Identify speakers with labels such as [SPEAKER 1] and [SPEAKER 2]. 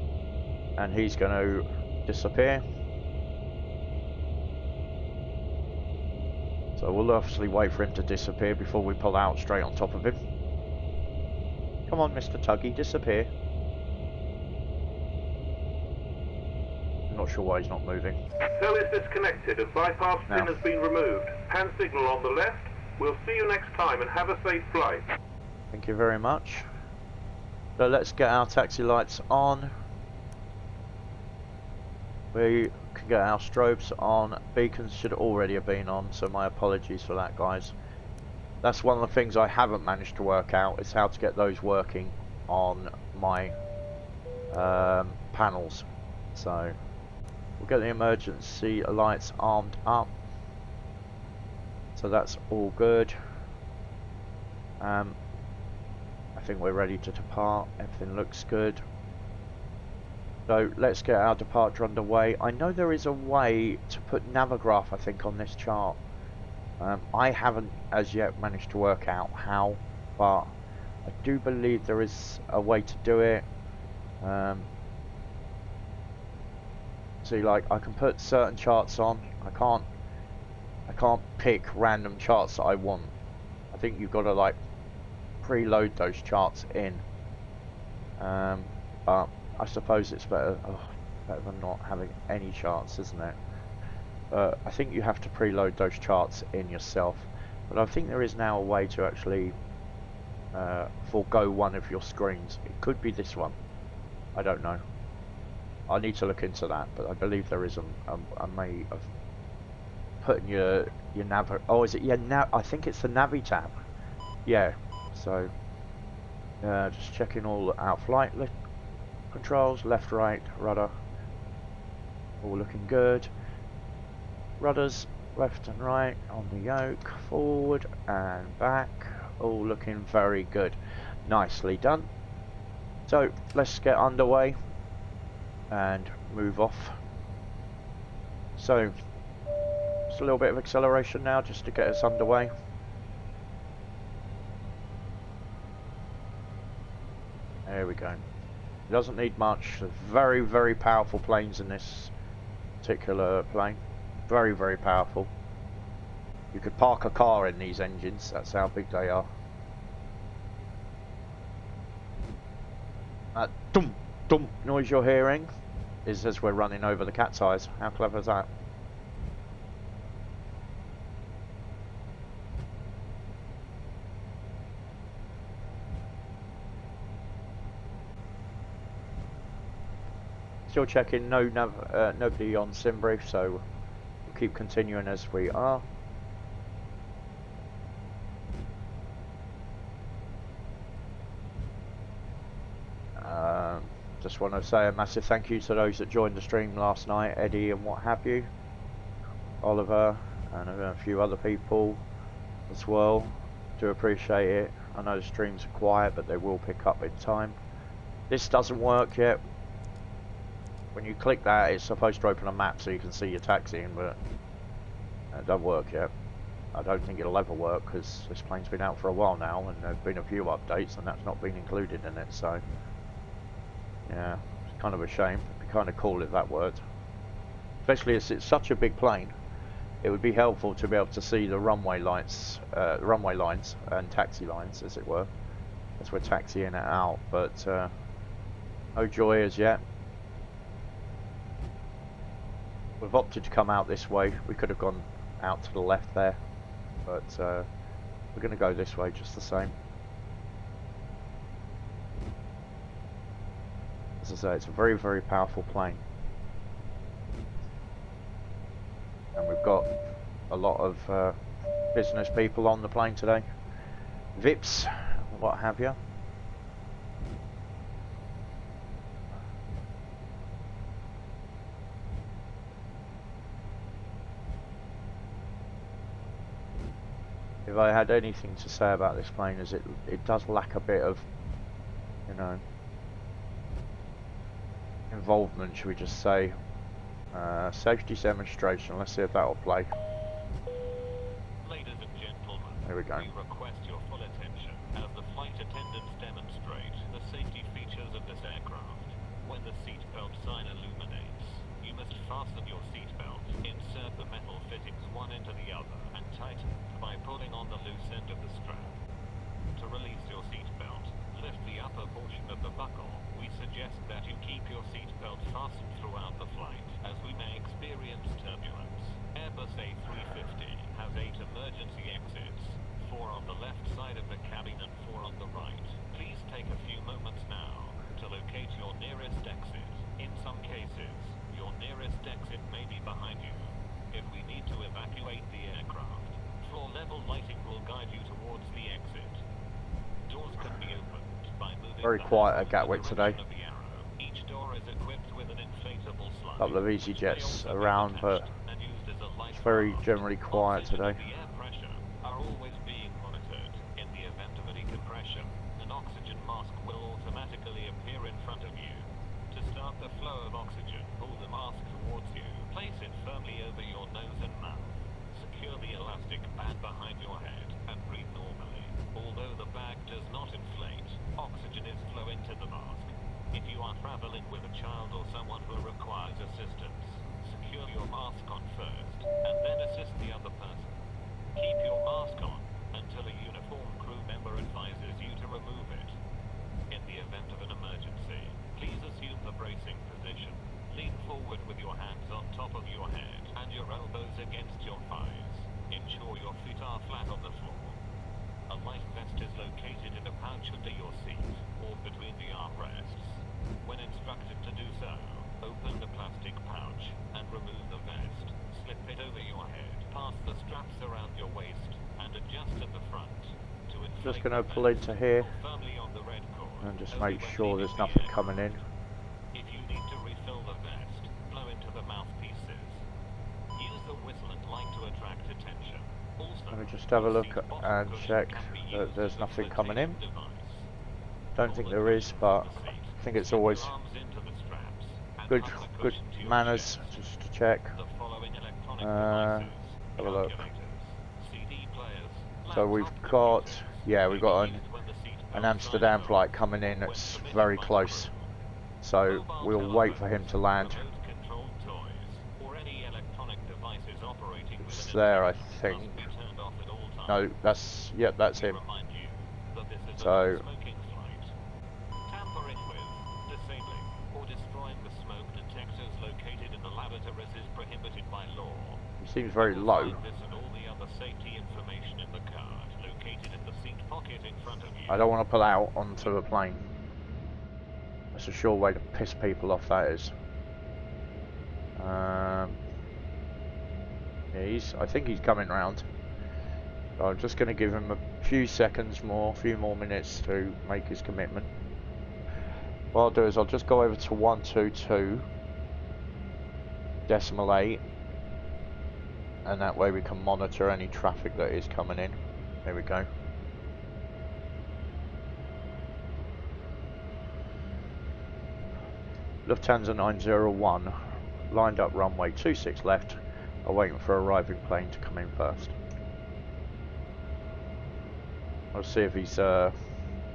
[SPEAKER 1] and he's going to disappear. So we'll obviously wait for him to disappear before we pull out straight on top of him. Come on, Mr. Tuggy, disappear. Not sure why he's not moving.
[SPEAKER 2] Cell is disconnected and bypass pin has been removed. Hand signal on the left. We'll see you next time and have a safe flight.
[SPEAKER 1] Thank you very much. So let's get our taxi lights on. We can get our strobes on. Beacons should already have been on, so my apologies for that, guys. That's one of the things I haven't managed to work out, is how to get those working on my um, panels. So We'll get the emergency lights armed up. So that's all good. Um, I think we're ready to depart. Everything looks good. So let's get our departure underway. I know there is a way to put Navigraph, I think, on this chart. Um, I haven't as yet managed to work out how, but I do believe there is a way to do it. Um, See, like I can put certain charts on. I can't. I can't pick random charts that I want. I think you've got to like preload those charts in. Um, but I suppose it's better, oh, better than not having any charts, isn't it? I think you have to preload those charts in yourself. But I think there is now a way to actually uh, forego one of your screens. It could be this one. I don't know. I need to look into that, but I believe there is a, a, a way of putting your your nav. Oh, is it? Yeah, now I think it's the Navi tab. Yeah. So, uh, just checking all our flight controls, left, right, rudder, all looking good. Rudders, left and right on the yoke, forward and back, all looking very good. Nicely done. So, let's get underway and move off. So, Just a little bit of acceleration now, just to get us underway. There we go. It doesn't need much. Very, very powerful planes in this particular plane. Very, very powerful. You could park a car in these engines. That's how big they are. That dum dum noise you're hearing is as we're running over the cat's eyes. How clever is that? Still checking, no nav uh, nobody on SimBrief, so we'll keep continuing as we are. Um, just want to say a massive thank you to those that joined the stream last night, Eddie and what have you, Oliver and a few other people as well. Do appreciate it. I know the streams are quiet, but they will pick up in time. This doesn't work yet when you click that, it's supposed to open a map so you can see your taxiing, but it doesn't work yet. I don't think it'll ever work because this plane's been out for a while now and there have been a few updates and that's not been included in it, so yeah, it's kind of a shame. It'd be kind of cool if that worked. Especially as it's such a big plane, it would be helpful to be able to see the runway lights, uh, runway lines and taxi lines, as it were, as we're taxiing it out. But uh, no joy as yet. We've opted to come out this way. We could have gone out to the left there, but uh, we're going to go this way just the same. As I say, it's a very, very powerful plane. And we've got a lot of uh, business people on the plane today. VIPs, what have you. if I had anything to say about this plane is it it does lack a bit of you know involvement should we just say uh, safety demonstration let's see if that will play
[SPEAKER 3] Ladies and gentlemen,
[SPEAKER 1] there we go
[SPEAKER 3] we request your full attention as the flight attendants demonstrate the safety features of this aircraft. When the seatbelt sign illuminates, you must fasten your seatbelt, insert the metal fittings one into the other, and tighten by pulling on the loose end of the strap. To release your seatbelt, lift the upper portion of the buckle. We suggest that you keep your seatbelt fastened throughout the flight, as we may experience turbulence. Airbus A350 has eight emergency exits, four on the left side of the cabin and four on the right. Please take a few moments now to locate your nearest exit. In some cases, your nearest exit may be behind you. If we need to evacuate the aircraft, floor level lighting will guide you towards the exit. Doors can be opened
[SPEAKER 1] Very quiet at Gatwick today.
[SPEAKER 3] direction of the arrow. Each door is equipped with an inflatable slide.
[SPEAKER 1] couple of easyJets around but it's very generally quiet today
[SPEAKER 3] The air pressure are always being monitored. In the event of a decompression, an oxygen mask will automatically appear in front of you. To start the flow of oxygen, pull the mask towards you. Place it firmly over your nose and mouth. Secure the elastic band behind your head and breathe normally. Although the bag does not inflate, oxygen is flowing to the mask. If you are traveling with a child or someone who requires assistance, secure your mask on first, and then assist the other person. Keep your mask on until a uniformed crew member advises you to remove it. In the event of an emergency, please assume the bracing position. Lean forward with your hands on top of your head and your elbows against your thighs. Ensure your feet are flat on the floor. A life vest is located in a pouch under your seat or between the armrests. When instructed to do so, open the plastic pouch and remove the vest. Slip it over your head, pass the straps around your waist, and adjust at the front. To
[SPEAKER 1] just gonna
[SPEAKER 3] the
[SPEAKER 1] pull into here
[SPEAKER 3] pull firmly on the red cord,
[SPEAKER 1] and just make sure there's nothing coming in
[SPEAKER 3] If you need to refill the vest, blow into the mouthpieces. Use the whistle and light to attract attention. Also,
[SPEAKER 1] Let me just have a look and check that there's nothing coming in. don't think there is but I think it's always good good manners just to check
[SPEAKER 3] The following electronic
[SPEAKER 1] Uh, have a look.
[SPEAKER 3] calculators, CD players,
[SPEAKER 1] So we've got, yeah, we've got an, an Amsterdam flight coming in that's very close. So we'll wait for him to land. It's there, I think. No, that's, yep, that's him. So-
[SPEAKER 3] non-smoking flight. Tampering
[SPEAKER 1] I don't want to pull out onto a plane. That's a sure way to piss people off, that is. Um, yeah, he's, I think he's coming round. I'm just going to give him a few seconds more, a few more minutes to make his commitment. What I'll do is I'll just go over to 122 decimal 8 and that way we can monitor any traffic that is coming in. There we go. Lufthansa 901 lined up runway 26 left, are waiting for arriving plane to come in first. I'll see if he's uh,